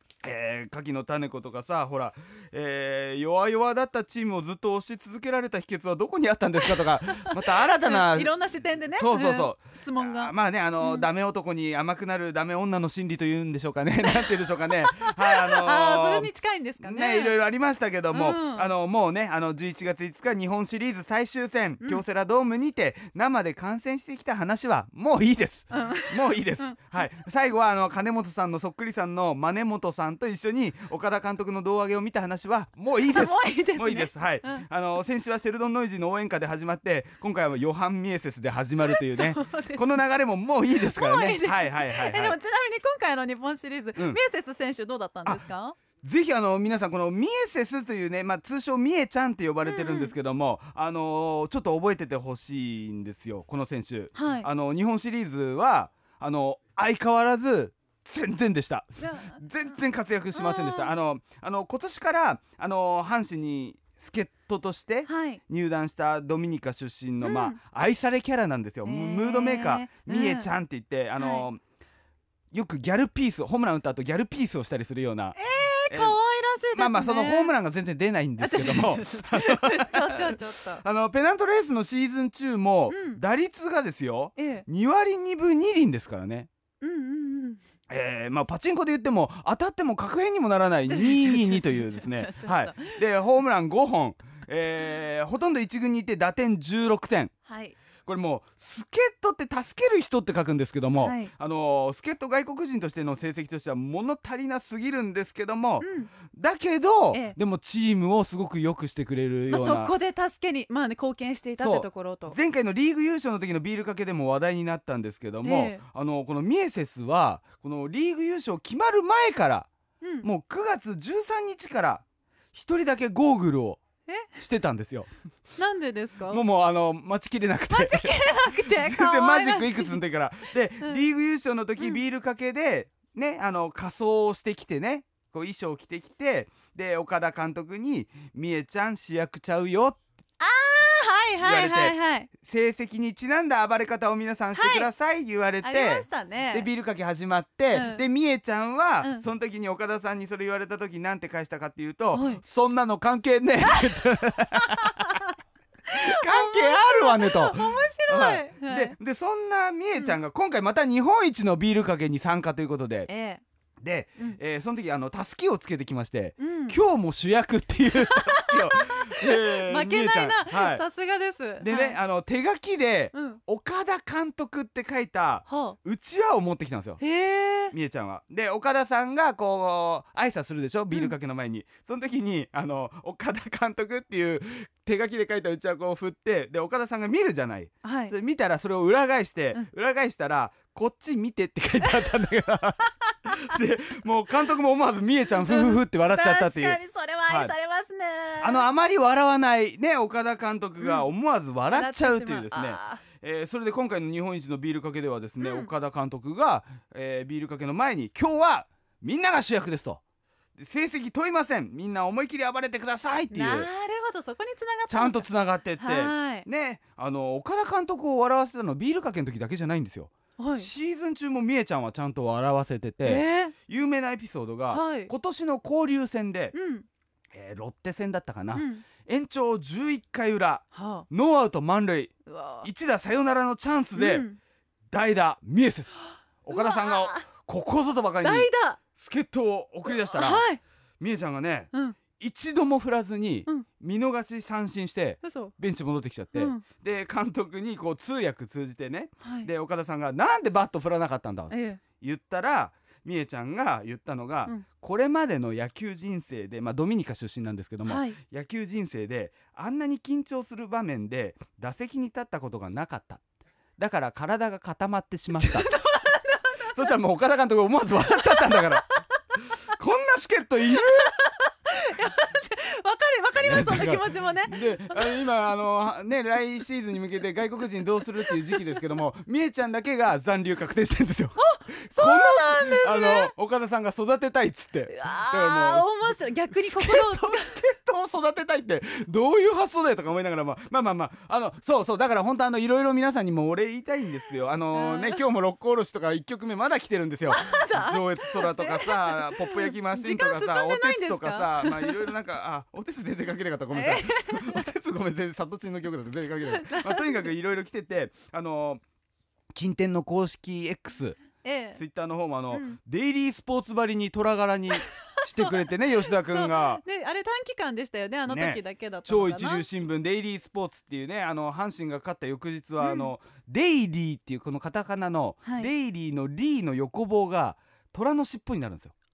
えー、柿の種子とかさほら、えー、弱々だったチームをずっと押し続けられた秘訣はどこにあったんですかと かまた新たな。いろんな視点でねそうそうそうん質問あがまあねあの、うんダメ男に甘くなるダメ女の心理というんでしょうかねなんていうんでしょうかねはいあのーあーそれに近いんですかねねいろいろありましたけども、うんあのもうねあの11月5日日本シリーズ最終戦、うん京セラドームにて生で観戦してきた話はもういいです、もういいです、うんはい最後はあの金本さんのそっくりさんの真本さんと一緒に岡田監督の胴上げを見た話はもういいですもういいですねもういいですはい、うんあの先週はシェルドンノイジーの応援歌で始まって今回はヨハン・ミエセスで始まるというねこの流れももういいですからもうねいいですはいはいはい、はい、えでもちなみに今回の日本シリーズ、うんミエセス選手どうだったんですかぜひあの皆さんこのミエセスというね、まあ、通称ミエちゃんって呼ばれてるんですけども、あのーちょっと覚えててほしいんですよこの選手、はいあの日本シリーズはあの相変わらず全然でしたじゃあ全然活躍しませんでした、うんあのあの今年からあの阪神に助っ人としてはい入団したドミニカ出身の、うんまあ、愛されキャラなんですよ、へームードメーカーうんみえちゃんって言って、あのよくギャルピースホームラン打った後ギャルピースをしたりするような、えー可愛らしいですねまあまあそのホームランが全然出ない んですけどもあちょちょちょちょちょちょちょちょっとあのペナントレースのシーズン中もうん打率がですよええ2割2分2厘ですからね。うんうんうんえーまあ、パチンコで言っても当たっても確変にもならないちょちょちょちょ222というですねちょちょちょはいでホームラン5本、えーほとんど1軍にいて打点16点はいこれもう助っ人って助ける人って書くんですけども、はいあのー助っ人外国人としての成績としては物足りなすぎるんですけども、うんだけど、ええでもチームをすごく良くしてくれるような、まあそこで助けにまあね貢献していたっそうてところと前回のリーグ優勝の時のビールかけでも話題になったんですけども、ええあのこのミエセスはこのリーグ優勝決まる前からうんもう9月13日から1人だけゴーグルをしてたんですよ。なんでですかもうもうあの待ちきれなくて待ちきれなくて 可でマ愛ジらしックいくつの時からで、うんリーグ優勝の時うんビールかけで、ねあの仮装をしてきてねこう衣装を着てきてで岡田監督に「みえちゃん主役ちゃうよ」はいはいはいはい成績にちなんだ暴れ方を皆さんしてください言われて、ありましたねでビールかけ始まって、うんでみえちゃんは、うんその時に岡田さんにそれ言われた時なんて返したかっていうとはい「そんなの関係ねえ」って言 って関係あるわねと。面白いはいででそんなみえちゃんが今回また日本一のビールかけに参加ということでええで、うんえーその時あのたすきをつけてきましてうん「今日も主役」っていうたすき を、えー負けないみえちゃんはないさすがですでね、はいあの手書きでうん「岡田監督」って書いたほうちわを持ってきたんですようへえみえちゃんは。で岡田さんがこう挨拶するでしょビールかけの前に、その時にあの「岡田監督」っていう手書きで書いたうちわを振ってで岡田さんが見るじゃない。はいで見たらそれを裏返して、うん裏返したら「こっち見て」って書いてあったんだけど でもう監督も思わずみえちゃんふふふって笑っちゃったっていう確。かにそれは愛されますね、あのあまり笑わないね岡田監督が思わず笑っちゃうというですね、あえーそれで今回の日本一のビールかけではですね、うん岡田監督が、えービールかけの前に今日はみんなが主役ですとで成績問いませんみんな思い切り暴れてくださいっーていなるうほどそこにつながったちゃんとつつながってってはいねあの岡田監督を笑わせたのはビールかけの時だけじゃないんですよ、はいシーズン中もみえちゃんはちゃんと笑わせてて、えー、有名なエピソードが、はい今年の交流戦で、うんえーロッテ戦だったかな、うん延長11回裏はあノーアウト満塁うわ一打サヨナラのチャンスで、うん代打ミエセス岡田さんうがわここぞとばかーりに代打助っ人を送り出したらはいみえちゃんがねうん一度も振らずにうん見逃し三振して嘘ベンチ戻ってきちゃってうんで監督にこう通訳通じてねはいで岡田さんが「なんでバット振らなかったんだ」ってえ言ったらみえちゃんが言ったのが、うんこれまでの野球人生で、まあ、ドミニカ出身なんですけどえも、はい野球人生であんなに緊張する場面で打席に立ったことがなかっただから体が固まってしまったそしたらもう岡田監督思わず笑っちゃったんだからこんな助っ人いるわかるわかりますその気持ちもねであの今あの、ね、来シーズンに向けて外国人どうするっていう時期ですけどもみえちゃんだけが残留確定してるんですよ。そうなんですこのあの岡田さんが育てたいっつって。ああ面白い逆に心をつか人を育てたいってどういう発想だよとか思いながら、まあ、まあまあまああのそうそうだから本当あのいろいろ皆さんにもお礼言いたいんですよあのね今日も「六甲おろし」とか1曲目まだ来てるん ですよ上越空とかさ、ポップ焼きマシンとか時間さ進んおでないんてでつすかとかさまあいろいろなんかあおてつ全然かけなかったごめんなさい、 おてつごめん全然サトチンの曲だって全然かけなかっ た、まあ、とにかくいろいろ来ててあの近天の公式 X えツイッターの方もあの、うんデイリースポーツ張りに虎柄にしてくれて ね吉田君が。えねあれ短期間でしたよねあの時だけだったの超かな一流新聞デイリースポーツっていうねあの阪神が勝った翌日は、うんあのデイリーっていうこのカタカナの、はいデイリーのリーの横棒が虎の尻尾になるんですよ